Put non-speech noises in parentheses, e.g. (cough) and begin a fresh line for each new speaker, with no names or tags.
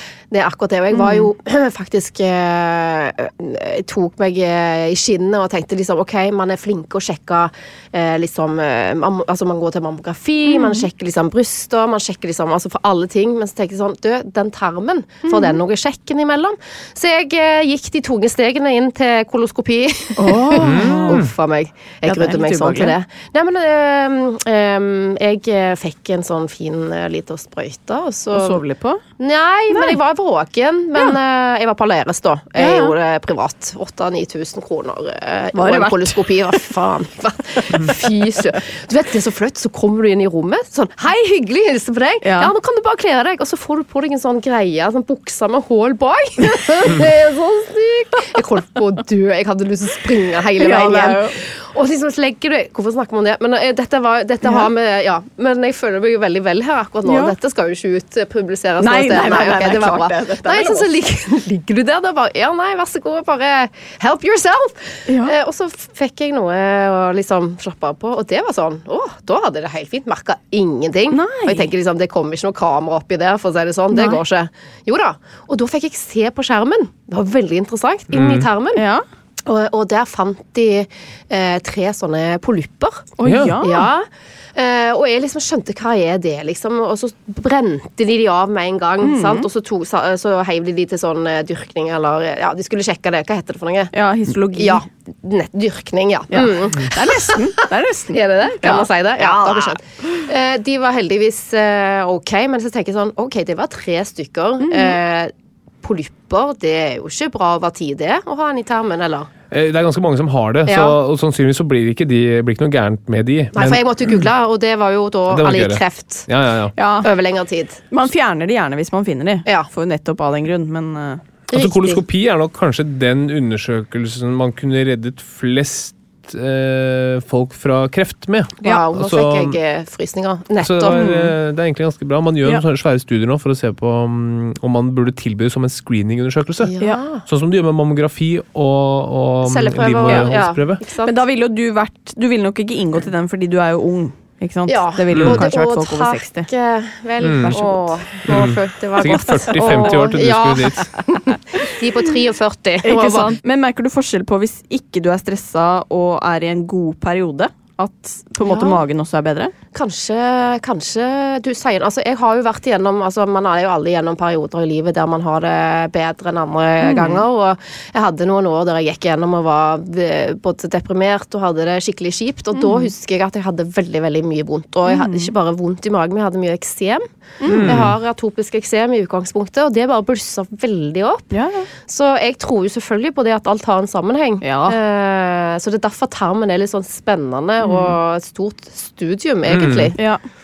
Det er akkurat det. Og jeg var jo
Mm.
(clears throat) faktisk eh, Jeg tok meg eh, i skinnet og tenkte liksom OK, man er flinke å sjekke eh, liksom eh, mam Altså, man går til mammografi, man
Mm.
sjekker liksom bryster, man sjekker liksom Altså for alle ting. Men så tenkte jeg sånn Du, den tarmen, får
Mm.
den noe sjekken imellom? Så jeg eh, gikk de tunge stegene inn til koloskopi. Mm. (laughs) Uff a meg. Jeg
Mm. Ja, det er
grudde
litt
meg sånn til
ubehagelig.
det. Nei, men eh, eh, jeg eh, fikk en sånn fin uh, lita sprøyte, og så
Og sove litt på.
Nei, men jeg var våken. Men eh, jeg var på Aleris, da. Jeg
Ja, ja.
gjorde det privat. 8000-9000 kroner. eh,
Var
og
det
en
verdt?
koloskopi.
(laughs)
Hva faen? Fy søren. Du vet, det er så flott. Så kommer du inn i rommet. Sånn, Hei, hyggelig å hilse på deg. Ja.
Ja.
nå kan du bare kle av deg. Og så får du på deg en sånn greie. Sånn buksa med hull bak. (laughs) det er så sykt. Jeg holdt på å dø. Jeg hadde lyst til å springe hele
Ja,
veien
det er
hjem.
jo-
Og liksom så legger du Hvorfor snakker vi om det? Men eh, dette, var, dette har med Ja. Men jeg føler meg jo veldig vel her akkurat nå.
Ja.
Dette skal jo ikke ut eh, publiseres.
Nei,
noe sted.
Altså, nei, nei, nei,
ok,
nei,
det var
klart
bra.
det. Dette er
Nei,
lov.
så, så ligger, (laughs) ligger du der da bare Ja, nei, vær så god, bare help yourself!
Ja.
Eh, og så fikk jeg noe å liksom slappe av på, og det var sånn Å, da hadde det helt fint. Merka ingenting.
Nei.
Og jeg tenker liksom, det kommer ikke noe kamera oppi der, for å si det sånn. Det
Nei.
går ikke. Jo da. Og da fikk jeg se på skjermen. Det var veldig interessant. Inn i tarmen.
Mm. Ja.
Og, og der fant de eh, tre sånne polypper.
Å,
Ja.
Ah.
ja.
Ja. Eh, og jeg liksom skjønte hva er det, liksom. Og så brente de de av med en gang. Sant? Og så, to, så, så heiv de de til sånn eh, dyrkning, eller Ja, de skulle sjekke det. Hva heter det for noe?
ja, histologi.
Ja, nett, dyrkning, ja.
Ja.
Mm.
Det er nesten. Det er nesten.
Er det det? Kan
Ja.
man si det? Ja,
Ja.
da har vi skjønt. Eh, de var heldigvis eh, ok, men så tenker jeg sånn Ok, det var tre stykker. eh, Polypper, det er jo ikke bra over tid, det, å ha den i tarmen, eller?
Eh, Det er ganske mange som har det,
Ja.
så, og sannsynligvis så blir det ikke, de, blir ikke noe gærent med de.
Nei, for jeg måtte jo google, og det var jo da
Det var
alle
gøy,
i
det.
kreft
ja, ja, ja.
Ja.
over lengre tid.
Man fjerner det gjerne hvis man finner det.
Ja.
For nettopp av den grunn, men eh,
Altså,
Riktig.
koloskopi er nok kanskje den undersøkelsen man kunne reddet flest eh, folk fra kreft med.
Wow, nå
altså,
fikk jeg eh, frysninger.
Så det,
Nettopp.
var, eh, det er egentlig ganske bra. Man gjør
Ja.
noen sånne svære studier nå for å se på mm, om man burde tilby det som en screeningundersøkelse.
ja.
Sånn som du gjør med mammografi og, og mm,
Celleprøve og ja,
livmorhalsprøve.
ikke sant?
Men da ville jo du vært Du ville nok ikke inngått i den fordi du er jo ung. Ikke sant?
ja.
Det ville jo
og det-
kanskje vært
og
folk over
takk,
60.
eh, Vel,
Mm.
vær så god. Å, nå følte det var
Sikkert
godt.
40-50 år til du
ja,
skulle dit.
De på 43.
Ikke sant? Men merker du forskjell på hvis ikke du er stressa og er i en god periode? At på en måte
Ja.
magen også er bedre?
Kanskje, kanskje du sier altså Jeg har jo vært igjennom altså Man er jo alle igjennom perioder i livet der man har det bedre enn andre ganger. Og jeg hadde noen år der jeg gikk igjennom og var eh, både deprimert og hadde det skikkelig kjipt. Og da husker jeg at jeg hadde veldig veldig mye vondt. Og jeg hadde ikke bare vondt i magen, men jeg hadde mye eksem. Jeg har atopisk eksem i utgangspunktet, og det bare blussa veldig opp.
Ja, ja.
Så jeg tror jo selvfølgelig på det at alt har en sammenheng.
Ja.
Eh, så det er derfor tarmen er litt sånn spennende og et stort studium, egentlig.
Ja.